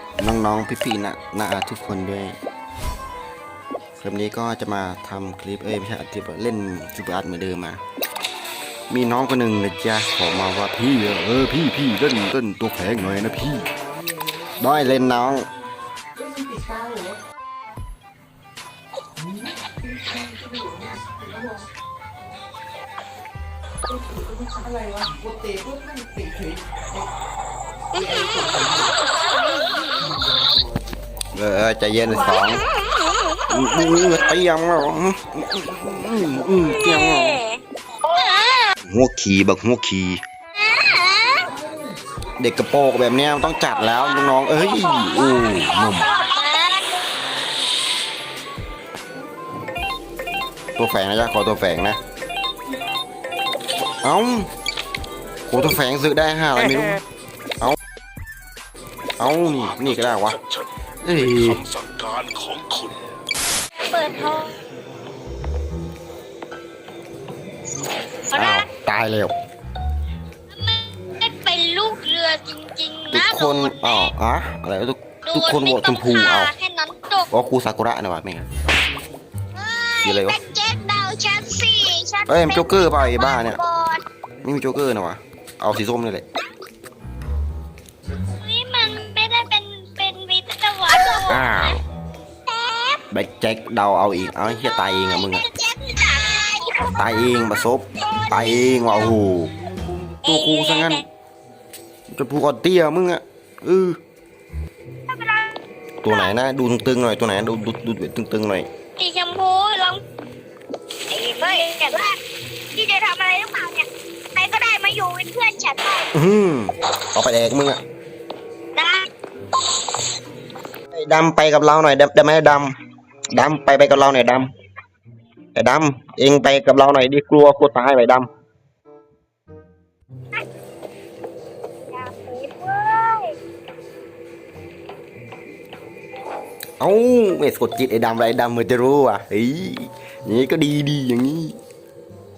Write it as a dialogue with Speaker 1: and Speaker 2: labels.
Speaker 1: น้องๆ พี่ๆนะนาอาทุกคนด้วยคลิปนี้ก็จะมาทำคลิปเอ้ยไม่ใช่อัดคลิปเล่นซูเปอาร์ตเหมือนเดิมมา มีน้องคนหนึ่งนะจ๊ะขอมาว่าพี่เออพี่พี่เล่นเล่นตัวแพงหน่อยนะพี่ได้เล่นน้องเเออใจเย็นสองมอืมเตียงอะอืมอืมอืมเตียงหัวขี่บักหัวขี่เด็กกระโปรงแบบเนี้ยมันต้องจัดแล้วน้องๆเอ้ยอู้หนุ่มตัวแฝงนะจ๊ะขอตัวแฝงนะ เอ้าโหตัวแฝงซื้อได้ห้าอะไรไม่รู้ เอ้านี่นี่ก็ได้วะ
Speaker 2: ฉัน
Speaker 1: เอ้ย
Speaker 2: คำสั่งการของคุณ
Speaker 3: เปิดท้อง
Speaker 1: อ้าวตายเร็ว
Speaker 3: ไม่เป็นลูกเรือจริงๆ
Speaker 1: ทุก
Speaker 3: นะ
Speaker 1: คนอ้าวอะอะไรวะทุกทุกคนโหวตชมพูเอา
Speaker 3: แค่นั้นจบ
Speaker 1: อ๋อครูซากุระนะวะไม่งั้นมีอะไรวะ
Speaker 3: แต่เจ็ดดาวชั้นสี่ชั้น
Speaker 1: เอ้ยมันโจ๊กเกอร์เปล่าไอ้บ้าเนี่ย
Speaker 3: บอด
Speaker 1: ไม่มีโจ๊กเกอร์นะวะ เอาสีส้มนี่แหละ
Speaker 3: นี่มั
Speaker 1: แบ็คแจ็คเดาเอาอีก เอาไอ้เฮียตายเองอะมึงอะ
Speaker 3: เจ็ดตาย
Speaker 1: ตายเองประสบตายเองว่ะโอ้โหตัวกูซะงั้นชมพูอ่อนเตี้ยมึงอะเออตัวไหนนะดูตึงๆหน่อยตัวไหนดูดูดูตึงๆหน่อย
Speaker 3: สีชมพูลองไอ้เฮ้ยแต่ว่าพี่จะทำอะไรหรือเปล่าเนี่ยใครก็ได้มาอยู่เป็นเพื่อนฉันหน่อย
Speaker 1: อืมเอาไปแดกมึงอะ
Speaker 3: นะ
Speaker 1: ไอ้ดำไปกับเราหน่อยดำดำไหมดำ ดำไปไปกับเราหน่อยดำไอ้ดำเองไปกับเราหน่อยดิกลัวกลัวตายไปด
Speaker 3: อย่าพูดเว้ยำ
Speaker 1: เอ้าไม่สะกดจิตไอ้ดำอะไรดำมันจะรู้อะเฮ้ยอย่างนี้ก็ดีดีอย่างนี้